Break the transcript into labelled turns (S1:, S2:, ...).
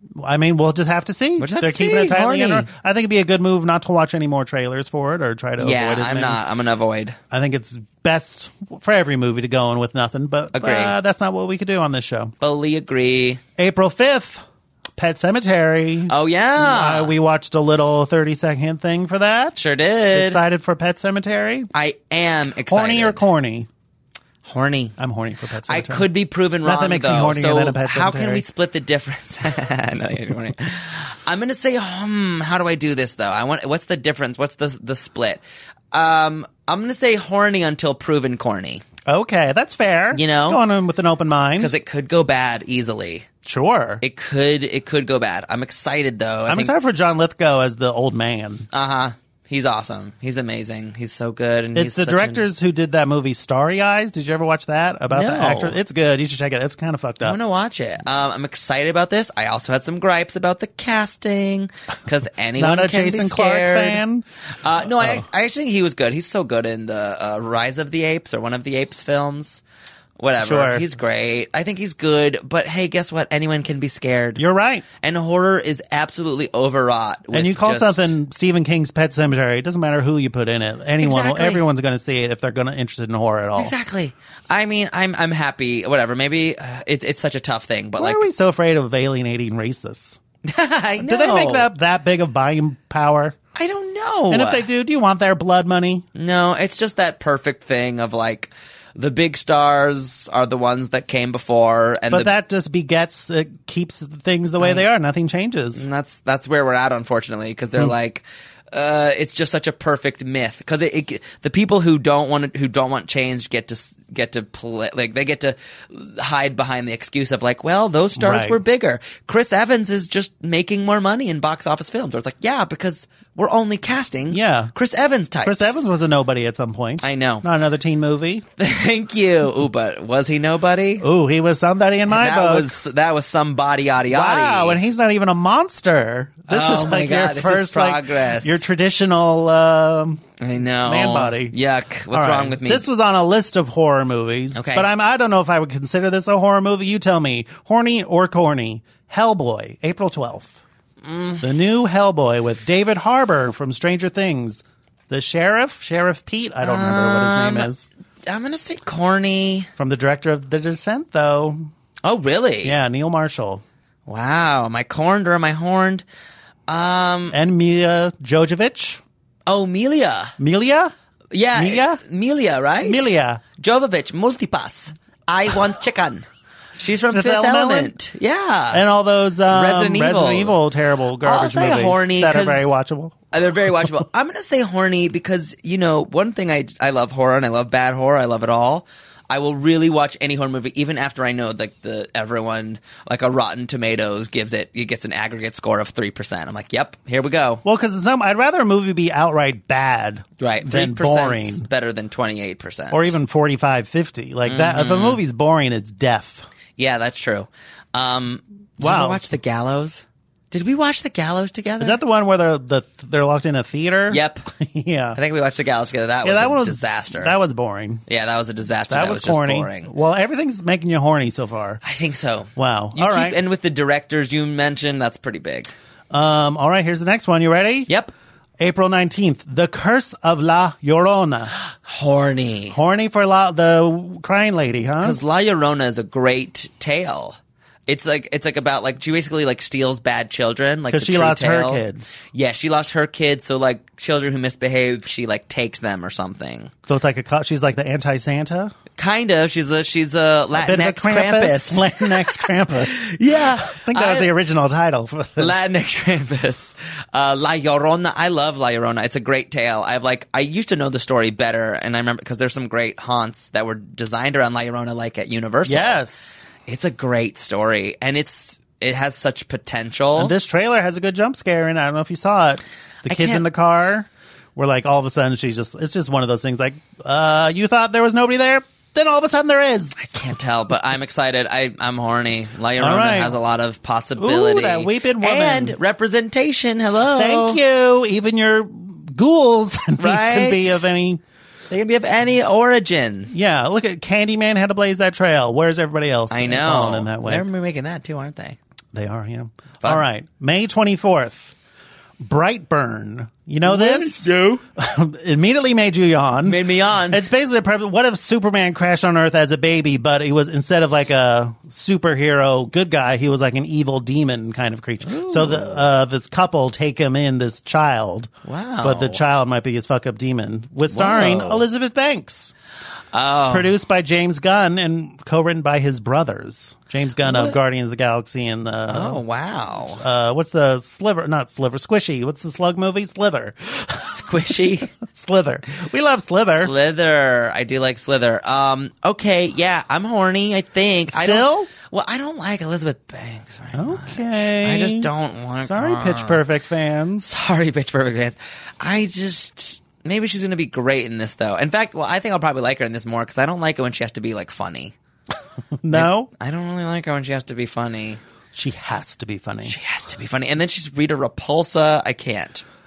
S1: I mean, we'll just have to see.
S2: We'll just have
S1: They're
S2: to
S1: keeping
S2: see.
S1: it tightly.
S2: Horny.
S1: under- I think it'd be a good move not to watch any more trailers for it or try to
S2: yeah,
S1: avoid it.
S2: I'm
S1: maybe.
S2: not. I'm gonna avoid.
S1: I think it's best for every movie to go in with nothing, but
S2: Agree.
S1: uh, that's not what we could do on this show.
S2: Fully agree.
S1: April 5th, Pet Cemetery.
S2: Oh yeah,
S1: Uh, we watched a little 30 second thing for that.
S2: sure did.
S1: Excited for Pet Cemetery?
S2: I am excited.
S1: Horny or corny?
S2: horny?
S1: I'm horny for Pet
S2: I
S1: Cemetery.
S2: could be proven
S1: Nothing
S2: wrong
S1: makes me
S2: though.
S1: hornier
S2: so
S1: than a pet
S2: how can
S1: cemetery.
S2: we split the difference? I know you're horny. I'm gonna say, hmm, how do I do this though? I want. What's the difference? What's the the split? Um, I'm gonna say horny until proven corny
S1: Okay, that's fair.
S2: You know?
S1: Going in with an open mind.
S2: because it could go bad easily.
S1: sure.
S2: It could. It could go bad. I'm excited though. I
S1: I'm excited for John Lithgow as the old man.
S2: Uh huh. He's awesome. He's amazing. He's so good. And he's
S1: it's the
S2: such an-
S1: directors who did that movie Starry Eyes. Did you ever watch that about the
S2: No.
S1: actor? It's good. You should check it. It's kind of fucked up.
S2: I'm gonna watch it. Um, I'm excited about this. I also had some gripes about the casting because anyone
S1: Not a
S2: can be
S1: Jason Clark
S2: scared.
S1: fan. Oh.
S2: Uh, no, I, I actually think he was good. He's so good in the uh, Rise of the Apes or one of the Apes films. Whatever.
S1: Sure.
S2: He's great. I think he's good. But hey, guess what? Anyone can be scared.
S1: You're right.
S2: and horror is absolutely overwrought. With
S1: and you call
S2: just-
S1: something Stephen King's Pet Cemetery. It doesn't matter who you put in it. Anyone,
S2: Exactly.
S1: everyone's going to see it if they're going to interested in horror at all.
S2: Exactly. I mean, I'm I'm happy. Whatever. Maybe uh, it, it's such a tough thing, but
S1: Why
S2: like,
S1: are we so afraid of alienating racists?
S2: I
S1: Do
S2: know.
S1: they make that that big of buying power?
S2: I don't know.
S1: And if they do, do you want their blood money?
S2: No, it's just that perfect thing of like the big stars are the ones that came before, and
S1: But
S2: the,
S1: that just begets, it keeps things the way they are. Nothing changes.
S2: and that's that's where we're at, unfortunately, because
S1: Hmm.
S2: they're like. Uh, it's just such a perfect myth because it, it, the people who don't want to, who don't want change get to s- get to pl- like they get to hide behind the excuse of like, well, those stars
S1: Right.
S2: were bigger. Chris Evans is just making more money in box office films. Or it's like, yeah, because we're only casting
S1: Yeah.
S2: Chris Evans types.
S1: Chris Evans was a nobody at some point.
S2: Mm. I know.
S1: Not another teen movie.
S2: Thank you. Ooh, but was he nobody?
S1: Ooh, he was somebody in my
S2: that
S1: book.
S2: was that was some body yada yada.
S1: Wow, and he's not even a monster. This
S2: Oh
S1: is
S2: my
S1: like
S2: God,
S1: your
S2: this is
S1: first like,
S2: progress.
S1: your traditional um,
S2: I know
S1: Man body.
S2: Yuck! What's
S1: All right.
S2: wrong with me?
S1: This was on a list of horror movies.
S2: Okay.
S1: But I'm, I don't know if I would consider this a horror movie. You tell me. Horny or corny? Hellboy, April 12th.
S2: Mm.
S1: The new Hellboy with David Harbour from Stranger Things. The sheriff, Sheriff Pete, I don't remember
S2: Um,
S1: what his name is.
S2: I'm gonna say corny.
S1: From the director of The Descent, though.
S2: Oh really?
S1: Yeah, Neil Marshall.
S2: Wow. Am I corned or am I horned? Mm.
S1: And Mia Jojovic.
S2: Oh, Melia.
S1: Melia?
S2: Yeah.
S1: Mia?
S2: Melia, right?
S1: Melia.
S2: Jovovich, multipass. I want chicken. She's from
S1: Fifth
S2: Fifth,
S1: Element?
S2: Element. Yeah.
S1: And all those um,
S2: Resident Evil.
S1: terrible garbage
S2: say
S1: movies
S2: horny
S1: that are
S2: 'cause-
S1: very watchable.
S2: Uh, They're very watchable. I'm gonna say horny because you know one thing I I love horror and I love bad horror. I love it all. I will really watch any horror movie, even after I know like the everyone like a Rotten Tomatoes gives it it gets an aggregate score of three percent. I'm like, yep, here we go.
S1: Well, because some, I'd rather a movie be outright bad
S2: Right,
S1: than
S2: 3%
S1: boring,
S2: is better than twenty eight percent,
S1: or even 45, 50. Like that. If a
S2: Mm-hmm.
S1: movie's boring, it's deaf.
S2: yeah, that's true. Um, did
S1: Wow.
S2: you ever watch The Gallows? Did we watch The Gallows together?
S1: Is that the one where they're the, they're locked in a theater?
S2: yep,
S1: yeah.
S2: I think we watched The Gallows together. That
S1: yeah,
S2: was
S1: that
S2: a
S1: one was
S2: disaster.
S1: That was boring.
S2: yeah, that was a disaster.
S1: That,
S2: That,
S1: was,
S2: just
S1: corny.
S2: boring.
S1: Well, everything's making you horny so far.
S2: I think so.
S1: Wow.
S2: You
S1: All
S2: keep-
S1: right.
S2: And with the directors you mentioned, that's pretty big.
S1: Um. All right. Here's the next one. You ready?
S2: Yep.
S1: April nineteenth. The Curse of La Llorona.
S2: Horny.
S1: horny for La the crying lady, huh?
S2: Because La Llorona is a great tale. It's like it's like about like she basically like steals bad children like the
S1: Because she
S2: true
S1: lost her
S2: tale.
S1: kids.
S2: Yeah, she lost her kids. So like children who misbehave, she like takes them or something.
S1: So it's like a co- she's like the anti Santa.
S2: Kind of. She's a she's a
S1: Bit of a
S2: Latinx
S1: Krampus. Latinx Krampus.
S2: yeah, I
S1: I think that was the original title. For this.
S2: Latinx Krampus. Uh, La Llorona. I love La Llorona. It's a great tale. I've like, I used to know the story better, and I remember because there's some great haunts that were designed around La Llorona, like at Universal.
S1: yes.
S2: It's a great story, and it's, it has such potential.
S1: And this trailer has a good jump scare in. it. I don't know if you saw it. The
S2: I
S1: kids in
S2: can't-
S1: the car were like, all of a sudden, she's just, it's just one of those things like, uh, you thought there was nobody there? Then all of a sudden there is.
S2: I can't tell, but I'm excited. I, I'm horny. La Llorona
S1: All right.
S2: has a lot of possibility.
S1: Ooh, that weeping woman.
S2: And representation. Hello.
S1: Thank you. Even your ghouls can
S2: Oh. Right.
S1: be of any.
S2: They can be of any origin.
S1: Yeah, look at Candyman had to blaze that trail. Where's everybody else?
S2: I
S1: following
S2: know.
S1: in that way.
S2: They're making that too, aren't they?
S1: They are, yeah.
S2: Fun.
S1: All right. May 24th, Brightburn. You know this? Immediately made you yawn.
S2: Made me yawn.
S1: It's basically the premise. What if Superman crashed on Earth as a baby, but he was instead of like a superhero good guy, he was like an evil demon kind of creature. So the uh, this couple take him in this child.
S2: Wow.
S1: But the child might be his fuck up demon. With starring
S2: Whoa.
S1: Elizabeth Banks.
S2: Oh.
S1: Produced by James Gunn and co-written by his brothers. James Gunn of Guardians of the Galaxy and uh,
S2: oh wow.
S1: uh, what's the Sliver? Not Sliver. Squishy. What's the slug movie? Slither.
S2: Squishy.
S1: Slither. We love Slither.
S2: Slither. I do like Slither. Um, okay, yeah, I'm horny, I think. I don't,
S1: Still?
S2: well, I don't like Elizabeth Banks. Right
S1: okay.
S2: I just don't want
S1: Sorry,
S2: her.
S1: Pitch Perfect fans.
S2: Sorry, Pitch Perfect fans. I just maybe she's gonna be great in this though. In fact, well, I think I'll probably like her in this more because I don't like it when she has to be like funny.
S1: No,
S2: I don't really like her when she has to be funny.
S1: she has to be funny.
S2: She has to be funny, and then she's Rita Repulsa. I can't.